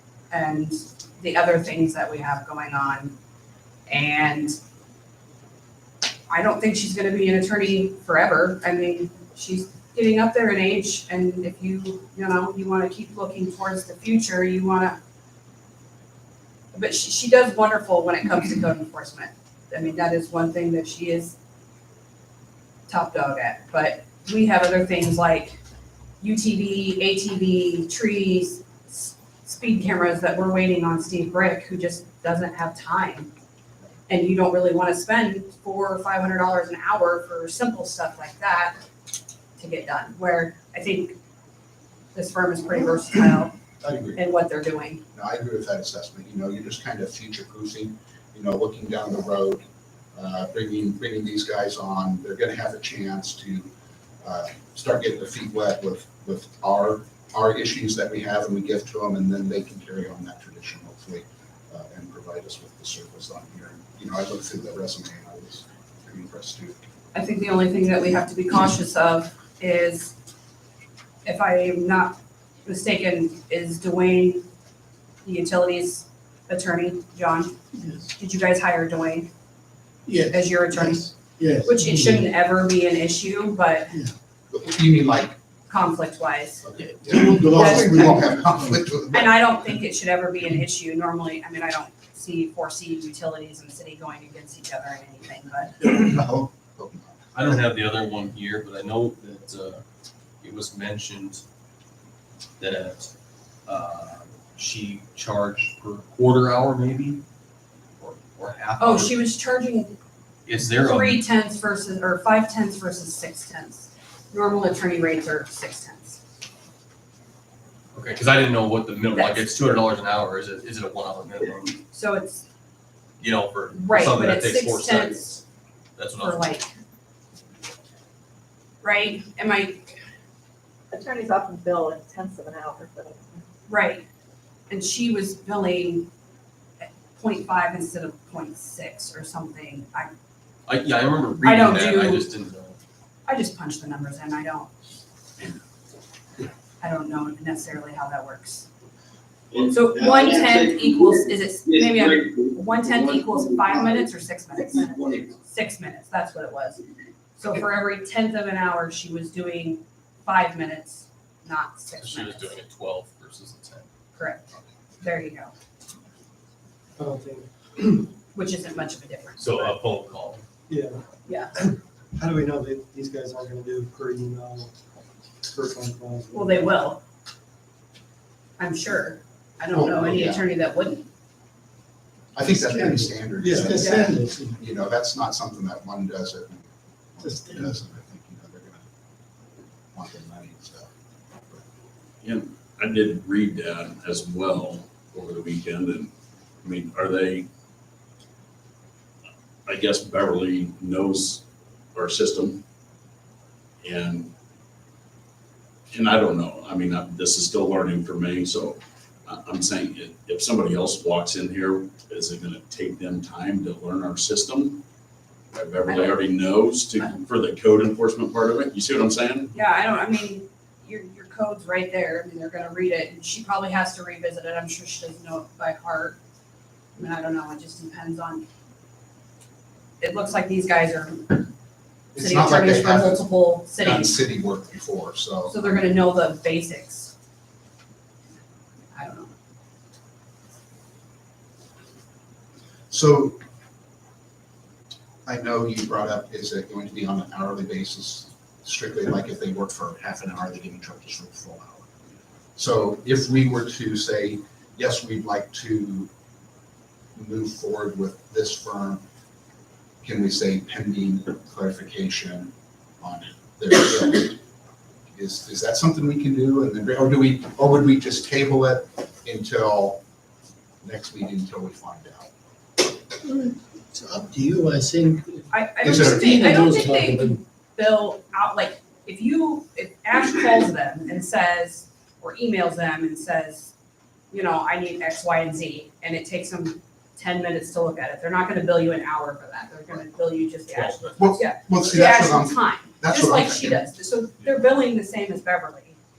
and the other things that we have going on. And I don't think she's gonna be an attorney forever. I mean, she's getting up there in age and if you, you know, you wanna keep looking towards the future, you wanna. But she, she does wonderful when it comes to code enforcement. I mean, that is one thing that she is top dog at, but we have other things like UTV, ATV, trees, s- speed cameras that we're waiting on Steve Brick, who just doesn't have time. And you don't really wanna spend four or five hundred dollars an hour for simple stuff like that to get done, where I think this firm is pretty versatile I agree. in what they're doing. No, I agree with that assessment. You know, you're just kind of future proofing, you know, looking down the road, uh, bringing, bringing these guys on. They're going to have a chance to uh, start getting their feet wet with, with our, our issues that we have and we give to them. And then they can carry on that tradition hopefully uh, and provide us with the service on here. And, You know, I looked through the resume and I was pretty impressed too. I think the only thing that we have to be cautious of is, if I am not mistaken, is Dwayne, the utilities attorney, John? Yes. Did you guys hire Dwayne Yes. as your attorney? Yes. Which it shouldn't ever be an issue, but But You mean like, conflict wise. okay, yeah, The law, we won't have conflict with And I don't think it should ever be an issue. Normally, I mean, I don't see, foresee utilities and city going against each other in anything, but No, hope not. I don't have the other one here, but I know that uh, it was mentioned that uh, she charged per quarter hour maybe, or, or half hour. oh, she was charging Is there a, three tenths versus, or five tenths versus six tenths. Normal attorney rates are six tenths. okay, because I didn't know what the minimum, like That's- it's two hundred dollars an hour, is it, is it a one hour minimum? So it's You know, for Right, something but that it's takes six four cents seconds. That's what I for was, like, right? Am I Attorneys often bill in tenths of an hour, but right? And she was billing at 0.5 instead of 0.6 or something. I, I, yeah, I remember reading don't that, I do- just didn't know. I just punch the numbers in. I don't, I don't know necessarily how that works. So one tenth equals, is it, maybe I'm, one tenth equals five minutes or six minutes? Six minutes, that's what it was. So for every tenth of an hour, she was doing five minutes, not six She was minutes. doing a twelve versus a ten. Correct. There you go, I don't think, which isn't much of a difference. So a phone call. yeah. Yeah. How do we know that these guys aren't gonna do per email, per phone call? Well, they will. I'm sure. I don't know any Yeah. attorney that wouldn't. I think that's pretty standard. Yes, So- they send it, you know, that's not something that one does it. and one Just- Doesn't, I think, you know, they're gonna want their money, so. I did read that as well over the weekend, and, I mean, are they, I guess Beverly knows our system, and, and I don't know, I mean, I- this is still learning for me, so I- I'm saying, if, if somebody else walks in here, is it gonna take them time to learn our system? That Beverly already knows to, for the code enforcement part of it, you see what I'm saying? Yeah, I don't, I mean, your, your code's right there. I mean, they're gonna read it and she probably has to revisit it. I'm sure she doesn't know it by heart. I mean, I don't know. It just depends on. It looks like these guys are It's city not like attorneys they from haven't multiple done cities, city work before, so. so they're gonna know the basics. I don't know. So I know you brought up, is it going to be on an hourly basis strictly like if they work for half an hour, they're getting charged for a full hour? So if we were to say, yes, we'd like to move forward with this firm, can we say pending clarification on their bill? Is, is that something we can do? And then, or do we, or would we just table it until next meeting, until we find out? It's up to you, I think. I, I don't Is there- think they, I don't Christina's think they talking. bill out, like, if you, if Ash calls them and says, or emails them and says, you know, I need X, Y, and Z, and it takes them ten minutes to look at it, they're not gonna bill you an hour for that, they're gonna bill you just the Twelve actual, minutes. Well, Yeah. well, see, the that's actual what I'm, time, that's just what I'm like she thinking. does, so they're billing the same as Beverly.